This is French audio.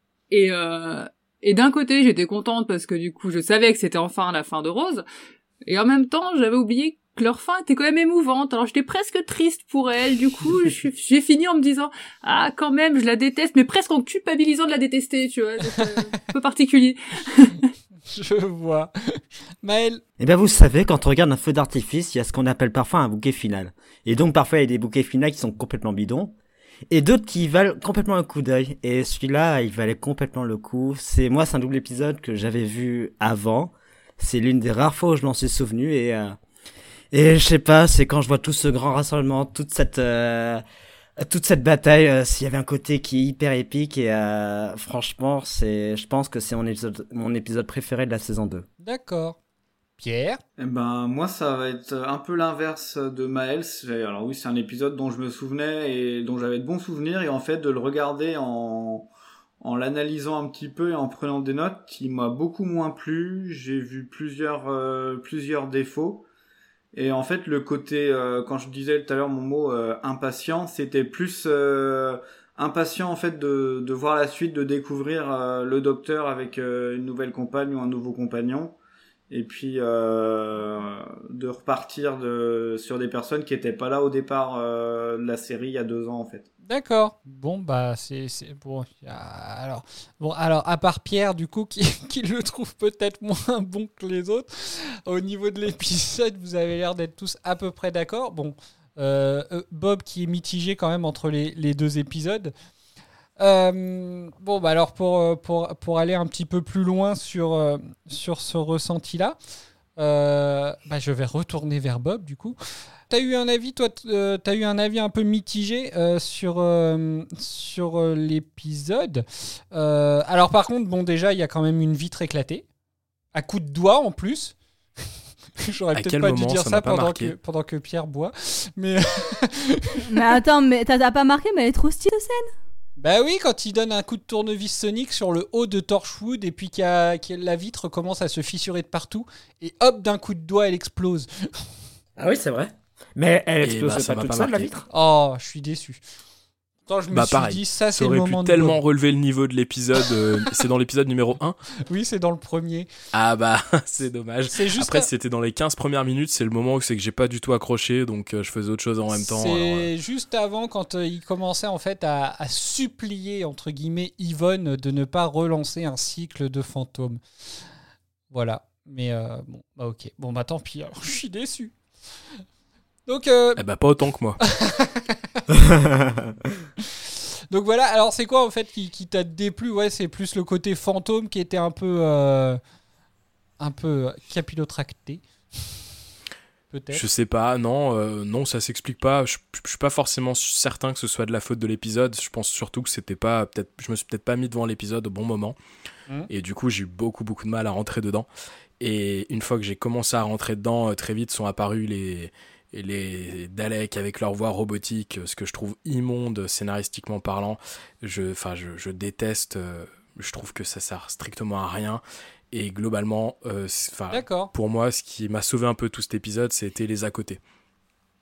et euh, et d'un côté, j'étais contente parce que du coup, je savais que c'était enfin la fin de Rose, et en même temps, j'avais oublié que leur fin était quand même émouvante. Alors j'étais presque triste pour elle. Du coup, j'ai fini en me disant ah quand même, je la déteste, mais presque en culpabilisant de la détester, tu vois. Un peu particulier. Je vois. Maël. Eh bien, vous savez, quand on regarde un feu d'artifice, il y a ce qu'on appelle parfois un bouquet final. Et donc, parfois, il y a des bouquets finaux qui sont complètement bidons. Et d'autres qui valent complètement un coup d'œil. Et celui-là, il valait complètement le coup. C'est, moi, c'est un double épisode que j'avais vu avant. C'est l'une des rares fois où je m'en suis souvenu et, euh, et je sais pas, c'est quand je vois tout ce grand rassemblement, toute cette, euh, toute cette bataille, euh, s'il y avait un côté qui est hyper épique et euh, franchement, c'est, je pense que c'est mon épisode, mon épisode préféré de la saison 2. D'accord. Pierre? Eh ben, moi, ça va être un peu l'inverse de Maël. C'est- Alors oui, c'est un épisode dont je me souvenais et dont j'avais de bons souvenirs. Et en fait, de le regarder en, en l'analysant un petit peu et en prenant des notes, il m'a beaucoup moins plu. J'ai vu plusieurs, euh, plusieurs défauts. Et en fait, le côté, euh, quand je disais tout à l'heure mon mot euh, impatient, c'était plus euh, impatient en fait de, de voir la suite, de découvrir euh, le docteur avec une nouvelle compagne ou un nouveau compagnon et puis euh, de repartir sur des personnes qui étaient pas là au départ euh, de la série il y a deux ans en fait. D'accord. Bon, bah, c'est. Bon, alors, bon, alors, à part Pierre, du coup, qui, qui le trouve peut-être moins bon que les autres, au niveau de l'épisode, vous avez l'air d'être tous à peu près d'accord. Bon, euh, Bob qui est mitigé quand même entre les, les deux épisodes. Euh, bon, bah, alors, pour, euh, pour, pour aller un petit peu plus loin sur, euh, sur ce ressenti-là, euh, bah, je vais retourner vers Bob, du coup. t'as eu un avis, toi, t'as eu un avis un peu mitigé euh, sur euh, sur euh, l'épisode? Euh, alors par contre, bon, déjà, il y a quand même une vitre éclatée, à coup de doigt en plus. J'aurais peut-être pas dû dire ça pendant que pendant que Pierre boit, mais Mais attends, mais t'as t'as pas marqué, mais elle est trop stylée scène. Bah oui, quand il donne un coup de tournevis sonique sur le haut de Torchwood et puis qu'il la vitre commence à se fissurer de partout et hop, d'un coup de doigt, elle explose. Ah oui, c'est vrai. Mais elle Et explose bah, ça pas toute seule, la vitre? Oh, je suis déçu. Je me Bah suis pareil, dit, ça c'est ça le aurait pu de tellement relever le niveau de l'épisode. euh, c'est dans l'épisode numéro 1 Oui, c'est dans le premier. Ah bah, c'est dommage. C'est juste Après, c'était dans les 15 premières minutes, c'est le moment où c'est que j'ai pas du tout accroché, donc euh, je faisais autre chose en même temps. C'est euh, juste avant quand euh, il commençait en fait à, à supplier entre guillemets Yvonne de ne pas relancer un cycle de fantômes. Voilà. Mais euh, bon, bah ok. Bon bah tant pis. Alors je suis déçu. Donc euh, Eh bah, pas autant que moi. donc voilà. Alors c'est quoi en fait qui, qui t'a déplu? Ouais, c'est plus le côté fantôme qui était un peu euh, un peu capillotracté. Peut-être. Je sais pas, non, euh, non, ça s'explique pas. Je, je suis pas forcément certain que ce soit de la faute de l'épisode. Je pense surtout que c'était pas, peut-être, je me suis peut-être pas mis devant l'épisode au bon moment. Mhm. Et du coup, j'ai eu beaucoup, beaucoup de mal à rentrer dedans. Et une fois que j'ai commencé à rentrer dedans, euh, très vite sont apparus les, les Daleks avec leur voix robotique, ce que je trouve immonde scénaristiquement parlant. Je, enfin, je, je déteste. euh, je trouve que ça sert strictement à rien. Et globalement, euh, pour moi, ce qui m'a sauvé un peu tout cet épisode, c'était les à côté.